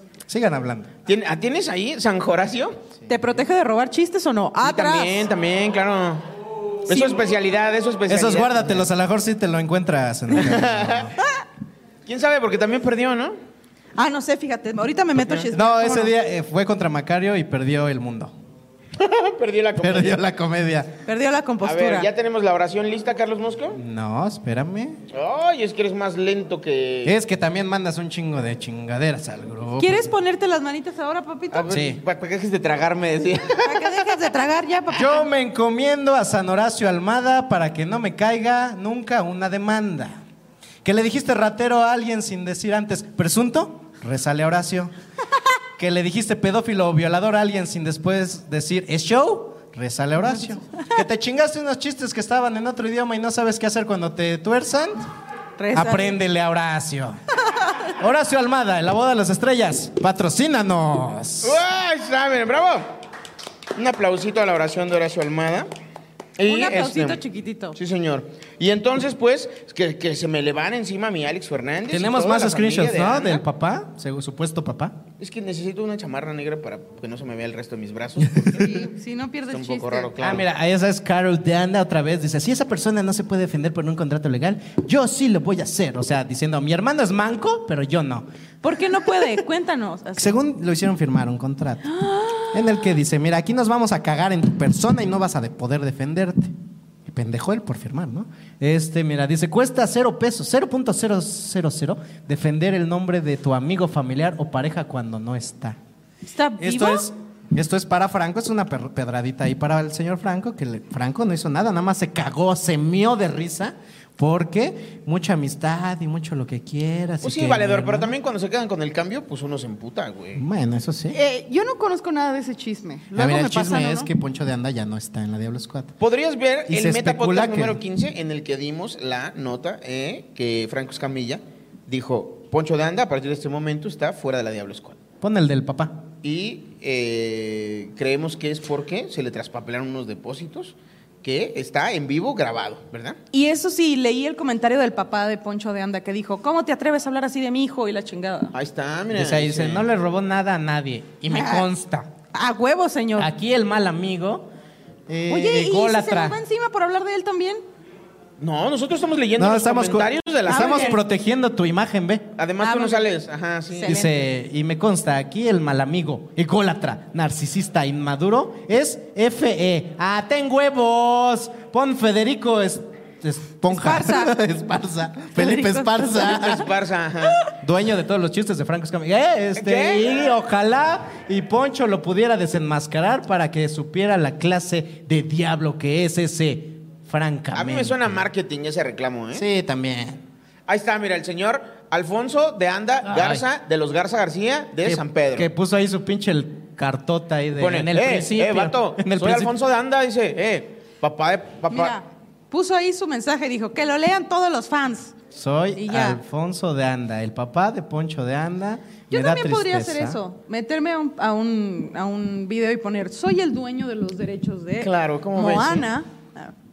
Sigan hablando. ¿Tien- ah, ¿Tienes ahí San Horacio? ¿Te protege de robar chistes o no? Sí, Atrás. también, también, claro. Es su especialidad, es su especialidad. Esos guárdatelos, a lo mejor sí te lo encuentras. en el- ¿Quién sabe? Porque también perdió, ¿no? Ah, no sé, fíjate. Ahorita me meto chistes. No, ese día eh, fue contra Macario y perdió el mundo. Ah, perdió la comedia. Perdió la comedia. Perdió la A compostura. ver, ¿ya tenemos la oración lista, Carlos Mosco? No, espérame. Ay, es que eres más lento que... Es que también mandas un chingo de chingaderas al grupo. ¿Quieres ponerte las manitas ahora, papito? A ver, Sí. Para que dejes de tragarme, decía. Para que dejes de tragar ya, papito. Yo me encomiendo a San Horacio Almada para que no me caiga nunca una demanda. Que le dijiste ratero a alguien sin decir antes presunto, resale a Horacio. Que le dijiste pedófilo o violador a alguien sin después decir es show, resale a Horacio. Que te chingaste unos chistes que estaban en otro idioma y no sabes qué hacer cuando te tuerzan, Rézale. apréndele a Horacio. Horacio Almada, en la boda de las estrellas, patrocínanos. ¡Ay, saben! ¡Bravo! Un aplausito a la oración de Horacio Almada. Y, Un aplausito este, chiquitito. Sí, señor. Y entonces, pues, que, que se me le van encima mi Alex Fernández. y Tenemos toda más la familia screenshots, de ¿no? Ana. Del papá, segu- supuesto papá. Es que necesito una chamarra negra para que no se me vea el resto de mis brazos. Si no pierdes Está un chiste. poco raro, claro. Ah, mira, ahí esa es Carol Danda otra vez. Dice, si esa persona no se puede defender por un contrato legal, yo sí lo voy a hacer. O sea, diciendo, mi hermano es manco, pero yo no. ¿Por qué no puede? Cuéntanos. Así. Según lo hicieron firmar un contrato. En el que dice, mira, aquí nos vamos a cagar en tu persona y no vas a de- poder defenderte. Y pendejo él por firmar, ¿no? Este, mira, dice, cuesta cero pesos, 0.000 defender el nombre de tu amigo, familiar o pareja cuando no está. ¿Está vivo? Esto es, esto es para Franco, es una per- pedradita ahí para el señor Franco, que le- Franco no hizo nada, nada más se cagó, se mió de risa, porque mucha amistad y mucho lo que quieras. Pues y sí, que- valedor, pero también cuando se quedan con el cambio, pues uno se emputa, güey. Bueno, eso sí. Eh, yo no conozco nada de ese chisme. a Luego ver, me el chisme pasan, ¿o es no? que Poncho de Anda ya no está en la Diablo Squad. Podrías ver Y se el especula Metapodcast que- número 15 en el que dimos la nota eh, que Franco Escamilla dijo, Poncho de Anda a partir de este momento está fuera de la Diablo Squad. Pon el del papá. Y eh, creemos que es porque se le traspapelaron unos depósitos que está en vivo grabado, ¿verdad? Y eso sí, leí el comentario del papá de Poncho de Anda que dijo, ¿cómo te atreves a hablar así de mi hijo y la chingada? Ahí está, mira. Ah. Dice ahí, dice, no le robó nada a nadie, y me consta. A huevo, señor. Aquí el mal amigo, eh, Oye, ¿y ese se ególatra. nos va encima por hablar de él también? No, nosotros estamos leyendo No, los estamos, Ah, cu- comentarios de la estamos gente. protegiendo tu imagen, ve. Además, Ah, tú no bueno. sales. Ajá, sí. Dice, y me consta, aquí el mal amigo, ególatra, narcisista, inmaduro, es FE. ¡Ah, ten huevos! Pon Federico Es- Esponja. Esparza. Esparza. Federico Felipe Felipe Esparza. Esparza, ajá. Dueño de todos los chistes de Franco Escamilla. Eh, este, ¿Qué? y ojalá y Poncho lo pudiera desenmascarar para que supiera la clase de diablo que es ese, francamente. A mí me suena a marketing ese reclamo, ¿eh? Sí, también. Ahí está, mira, el señor Alfonso de Anda Ay. Garza, de los Garza García, de Que- San Pedro. Que puso ahí su pinche el cartota ahí de, Pone, en el eh, principio. eh, vato, en el soy principio. Alfonso de Anda, dice, eh, papá de papá. Mira, puso ahí su mensaje y dijo, que lo lean todos los fans. Soy Y ya. Alfonso de Anda, el papá de Poncho de Anda. Yo Me da también podría hacer tristeza. eso, meterme a un, a, un, a un video y poner, soy el dueño de los derechos de Claro, ¿cómo ves? Moana. Ah,